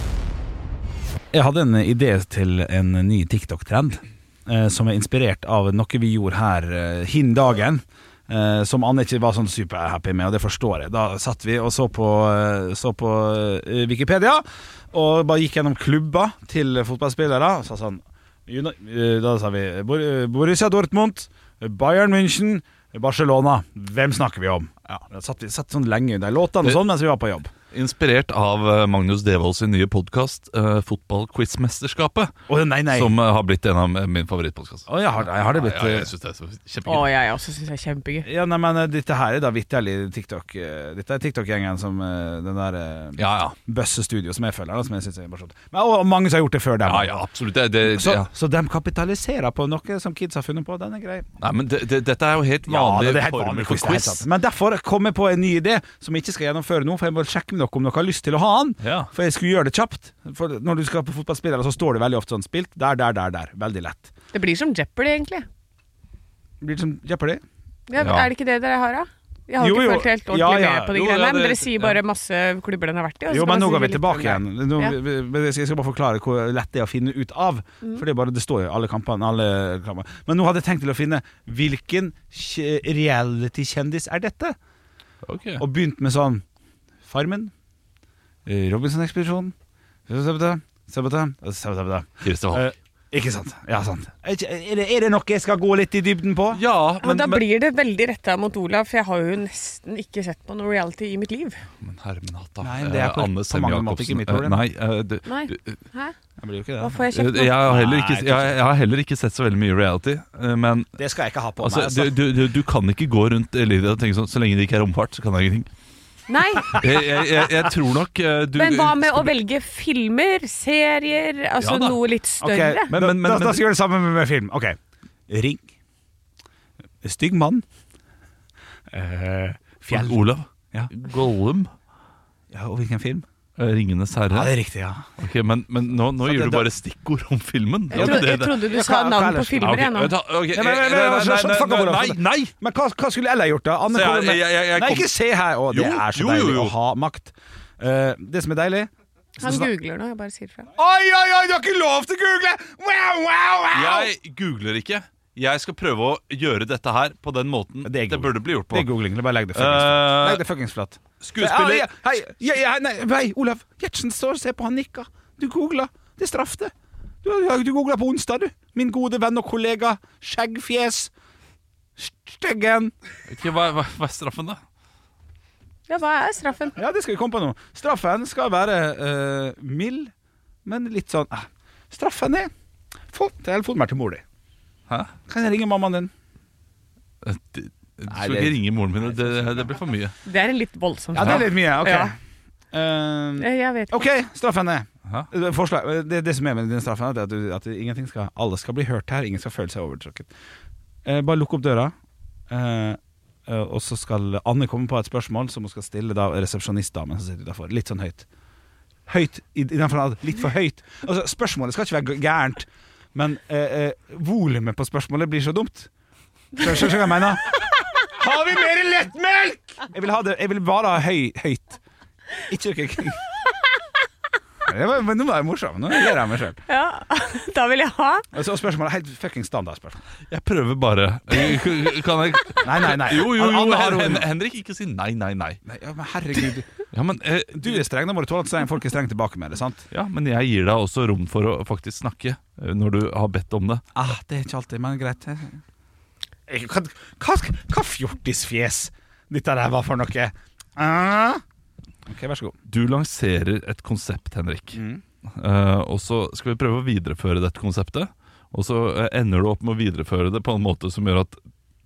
Jeg hadde en idé til en ny TikTok-trend eh, som er inspirert av noe vi gjorde her eh, hin dagen. Eh, som Anne ikke var sånn superhappy med, og det forstår jeg. Da satt vi og så på, eh, så på eh, Wikipedia, og bare gikk gjennom klubber til fotballspillere. Og sa sånn Uni- eh, Da sa vi Bor Borussia Dortmund, Bayern München, Barcelona. Hvem snakker vi om? Ja, da satt vi satt sånn lenge under låtene og sånn mens vi var på jobb. Inspirert av eh, Magnus Devold sin nye podkast, uh, Fotballquizmesterskapet, Å nei, nei. som eh, har blitt en av eh, min favorittpodkast. Å, jeg har, jeg har det blitt eh, ja, jeg synes det er så Å, kjempegøy. jeg også syns det er kjempegøy. Ja, nei, men eh, dette her er da vitterlig TikTok eh, Dette er TikTok-gjengen som eh, den der ja. Ja, ja. Bøsse Studio som jeg følger da, Som jeg synes er morsomt Men og, og mange som har gjort det før dem ja, ja absolutt. Det, det, det, Så, ja. så de kapitaliserer på noe som kids har funnet på Den er grei Nei, men det, det, dette er jo helt det vanlige er helt vanlig former for det er helt quiz. sant. Men derfor kom jeg på en ny idé Som jeg ikke skal gjennomføre nå For jeg må sjekke med dere om dere har lyst til å ha den Ja. For jeg skulle gjøre det kjapt For når du skal på fotballspillere Så står det veldig ofte sånn Spilt der, der, der, der Veldig lett Det blir som Jeopardy, egentlig. Blir det som Jeopardy? Det, Ja. Er det ikke det dere har, da? Jeg har Jo, jo. ikke fulgt helt ordentlig Ja, ja. med på de Jo, ja, greiene, her, men det- dere sier bare masse klubber den har vært i. og så Jo, skal men man nå si går vi litt tilbake om det. igjen. Nå, Ja. vi- vi- Jeg skal bare forklare hvor lett det er å finne ut av. Mm. For det, er bare, det står jo i alle kampene. Alle kampene. Men nå hadde jeg tenkt til å finne hvilken kje- reality-kjendis er dette? Ok. Og begynt med sånn Farmen, eh, Robinson-ekspedisjonen Sabata, Sabata, Sabata. Christer Holm. Eh, Ikke sant? Ja, sant. Er ikke- er det, er det noe jeg skal gå litt i dybden på? ja, Men, men, da men, blir det veldig retta mot Olav, for jeg har jo nesten ikke sett på noe reality i mitt liv. men Hermenhatta Nei, det er eh, på- på mange måter ikke mitt problem. eh, Nei, eh, det, eh, Nei. Hæ? Jeg blir jo ikke Hva det. får jeg jeg, kjeft nå? har heller ikke, Nei, jeg, jeg har heller ikke sett så veldig mye reality, eh, men Det skal jeg ikke ha på altså, meg. du, Altså. du, du, du kan ikke gå rundt i livet og tenke sånn Så lenge det ikke er romfart, så kan jeg ingenting. Nei, Jeg, jeg, jeg, jeg tror nok eh, du, men hva med å velge filmer, serier, altså Ja da. noe litt Ok, større? Men- da, men- men- da, da skal vi gjøre det samme med, med film. Ok. Ring. Stygg mann. Eh, fjell. Olav? Ja. Gollum? Ja, og hvilken film? Eh, Ringenes herre? Ja, det er riktig, ja. Ok, men, men nå, nå Så gir det- du bare stikkord om filmen. Jeg, trodde, jeg trodde du Ja, sa hva- hva navn på ellers? filmer, jeg Ja, nå. ok, ta- ok, Nei, nei, nei, nei, eh, nei, nei, fuck nei, Olav, nei, fuck Olav. Men hva, hva skulle Ella gjort, da? Anne Så jeg- kommer med jeg- jeg- jeg Nei, kom- ikke se her! Å, det Jo, er så jo, jo, deilig jo. å ha makt. Eh, det som er deilig Han googler nå, jeg bare sier fra. Oi, oi, oi, du har ikke lov til å google! Wow, wow, wow! Jeg googler ikke. Jeg skal prøve å gjøre dette her på den måten Det er det, god. burde bli gjort Det på. er googling. det er Bare legg det fuckings flatt. Legg Eh, det fuckings flatt. skuespiller Ja, Hei, ja, ja, nei, nei, Olav. Gjertsen står og ser på han nikker. Du googla. Det er straff, det. Du, du googla på onsdag, du. Min gode venn og kollega Skjeggfjes. Steggen. Ok, hva, hva, hva er straffen, da? Ja, hva er straffen? Ja, det skal vi komme på nå. Straffen skal være eh, mild, men litt sånn eh. Straffen er Få telefonen her til mor di. Hæ? Kan jeg ringe mammaen din? Eh, Du du Nei, skal det- ikke ringe moren min. Det, det blir for mye. Det er en litt voldsom Ja, det er straff. litt mye. Ok. Ja. Eh, Eh, Jeg vet ikke. OK, straffen er Hæ? Eh, Forslag, eh, det, det som er med den straffen, er at, du, at du, ingenting skal, alle skal bli hørt her. Ingen skal føle seg overtrukket. Eh, bare lukk opp døra, eh, eh, og så skal Anne komme på et spørsmål som hun skal stille da resepsjonistdamen som sitter utenfor. Litt sånn høyt. Høyt, i, i den forstand at litt for høyt. Altså, spørsmålet skal ikke være g- gærent, men eh, eh, volumet på spørsmålet blir så dumt. Skjønner skjønner du hva jeg mener? Har vi mer lettmelk?! Jeg vil, ha det, jeg vil bare ha høy, høyt. Ikke okay. Det var, men nå var jeg morsom. Nå ler jeg meg sjøl. Ja, da vil jeg ha. Altså, og spørsmålet er helt fucking standardspørsmål. Jeg prøver bare. Kan jeg Nei, nei, nei. Jo, jo, jo. Alle har Hen, ord. Hen- Henrik, ikke si nei, nei, nei. Nei, ja, men herregud. Ja, men, eh, Du er streng, da må du tåle at streng- folk er strenge tilbake med det. sant? ja, men jeg gir deg også rom for å faktisk snakke eh, når du har bedt om det. Ah, Det er ikke alltid, men greit. Jeg- Hva, hva, hva fjortisfjes dette der var for noe? Ah. Ok, vær så god. Du lanserer et konsept, Henrik. Mm. Eh, og så skal vi prøve å videreføre dette konseptet. Og så eh, ender du opp med å videreføre det på en måte som gjør at